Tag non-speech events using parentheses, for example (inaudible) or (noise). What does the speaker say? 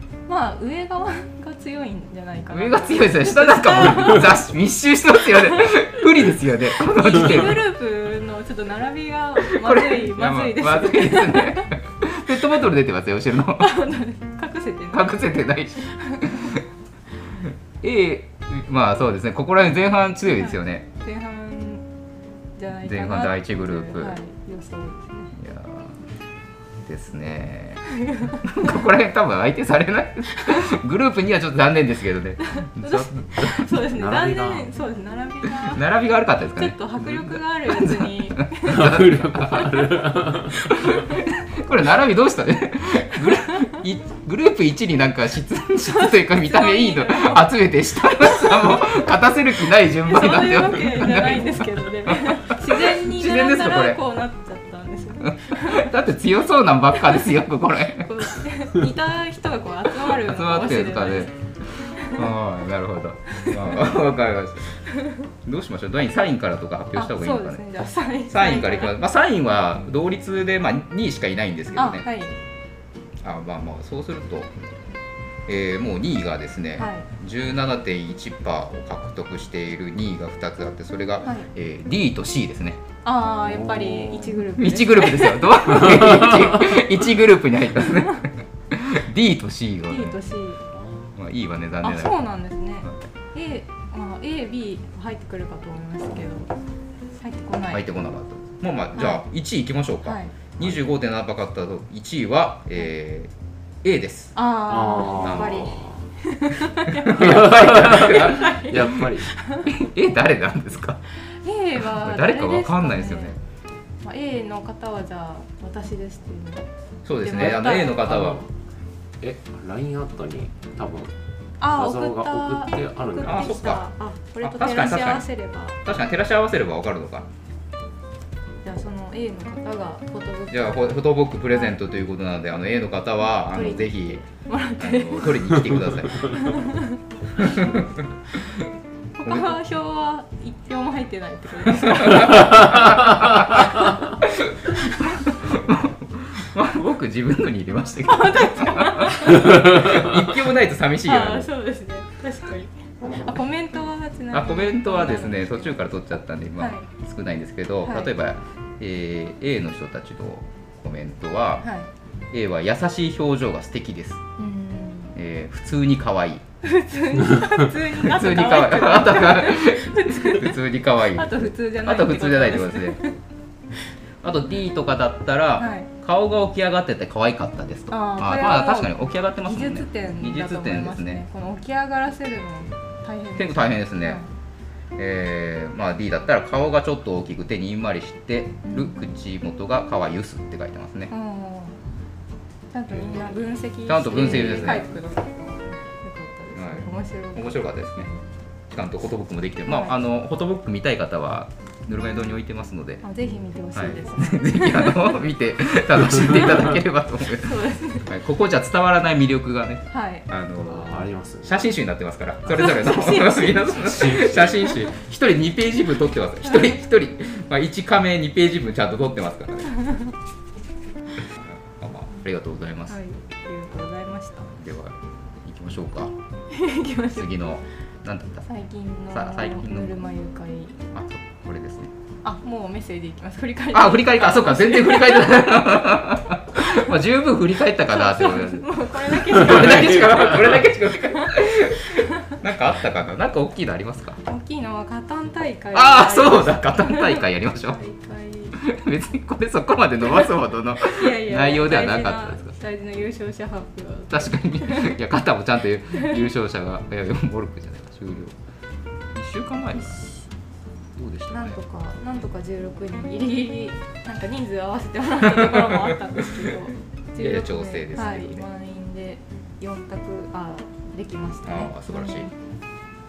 まあ上側が強いんじゃないかな上が強いですね下なんかもう雑誌密集してますよね不利ですよねこの時点グでループのちょっと並びがこまずれいまずいですやままずいですねペットボトル出てますよ後ろ (laughs) の隠せてない隠せてないし A まあそうですねここら辺前半強いですよね、前半じゃないかな前半第一グループはい、予想ですねいやーですねここら辺多分相手され (laughs) ないグループにはちょっと残念ですけどねちょっとそうですね並びが断然そうです並びが並びが悪かったですかちょっねと迫力があるやつにこれ並びどうしたねグルいグループ1になんか質質というか見た目いいの集めて下のさもう勝たせる気ない順そう番になっていうわけますじゃないんですけどね自然に自然並でんすだかこれらこうなっちゃったんですよだって強そうなんばっかですよここら辺こう似た人がこう集まるの (laughs) 集まかっもしてれるとかないでです。ああ、なるほど。ああ、わかりました。どうしましょう。第サインからとか発表あしそた方うがでいいのかすね。ねじゃあサインサインからいきますす。まあサインは同率でまあ2位しかいないんですけどあね。はいあまあまあそうすると、えーもう2位がですね、はい17.1%を獲得している2位が2つあって、それが、はいえー D と C ですね。ああやっぱり一グループ1グループ (laughs) ですよ (laughs) どう 1, グループに入ったんですね (laughs) D と C が、ね D と C まあ、いいわね残あ念ながそらうなんですね A あ AB 入ってくるかと思いましたけど入ってこない入ってこなかったもうまあじゃあ1位いきましょうか、はい、 25.7%パーだと1位は、えー (laughs) A ですああやっぱりりやっぱり A 誰なんですか A は誰かわかんないですよねまあ A の方はじゃあ私ですっていうのそうですでねもあの A の方はえ LINE アットに多分ああ画送像っがた送ってあるんだあ送っそてきっかたあこれとあ照確からにし合わせれば確かに照らし合わせればわかるのかじゃあその A の方がフォトブックじゃあフォフォトブックプレゼントということなのであの A の方はあ取りのにぜひもらっあての取りに来てくだ (laughs) さい他の表は一票も入ってないってことですか (laughs) まあ僕自分のに入れましたけど (laughs) 一票ないと寂しいよあねあそうですね確かにあコメントはつなあコメントはですね途中から取っちゃったんで今、はい少ないんですけど、はい例えば、えー A の人たちのコメントは、はい A は優しい表情が素敵です、うんえー普通に可愛い普通に普あ通とに可可愛愛いあとは普通に可愛いいああと普通じゃないと普通じゃないってすことですねあと D とかだったら、はい顔が起き上がってて可愛かったですとあーーこれはまあもう確かに起き上がってますもんね技術点だと思い技術ま点ですすねねこの起き上がらせるの大変結構大変ですね、えーまあ、D だったら顔がちょっと大きくてにんまりしてる口元が可愛いすって書いてますねう、んうんちゃんとみんな分析してちゃんと分析ですね書いてくださったよかったです、面白い面白かったですねちゃんとフォトブックもできてる、まはいあ、あのフォトブック見たい方はぬるま湯堂に置いてますので、あぜひ見てほしいです、はい、ぜひあの見て楽しんでいただければと思います、そうですね (laughs) はい、ここじゃ伝わらない魅力がねはいあああのりますね写真集になってますからそれぞれの写真集皆さん写真集一人2ページ分撮ってます一人一人、まあ、1カメ2ページ分ちゃんと撮ってますからねあまあありがとうございます、はいありがとうございましたでは行きましょうか行きましょう次の何だった最近のさ最近のぬるま湯会あそうこれですねあもうメッセージいきます振り返りあ振り返りかそうか全然振り返って (laughs) ないまあ十分振り返ったかなってそ思ういでますすもうこれだけしこれかだけしかこれだけしか振り返ってなんかあったかななんか大きいのありますか大きいのはカタン大会ああそうだカタン大会やりましょ大う (laughs) 会別にこれそこまで伸ばすほどの (laughs) いやいや内容ではなかったですか大事な大事な優勝者発表確かにいや肩もちゃんと優勝者がいやいやモルクじゃない終了一週間前かなどうでしたかなんねとか、なんとか16人ギリギリなんか人数合わせてもらったところもあったんです (laughs) けどいやいや16名調整ですはい、けどね満員で4択あできましたねあー素晴らしい4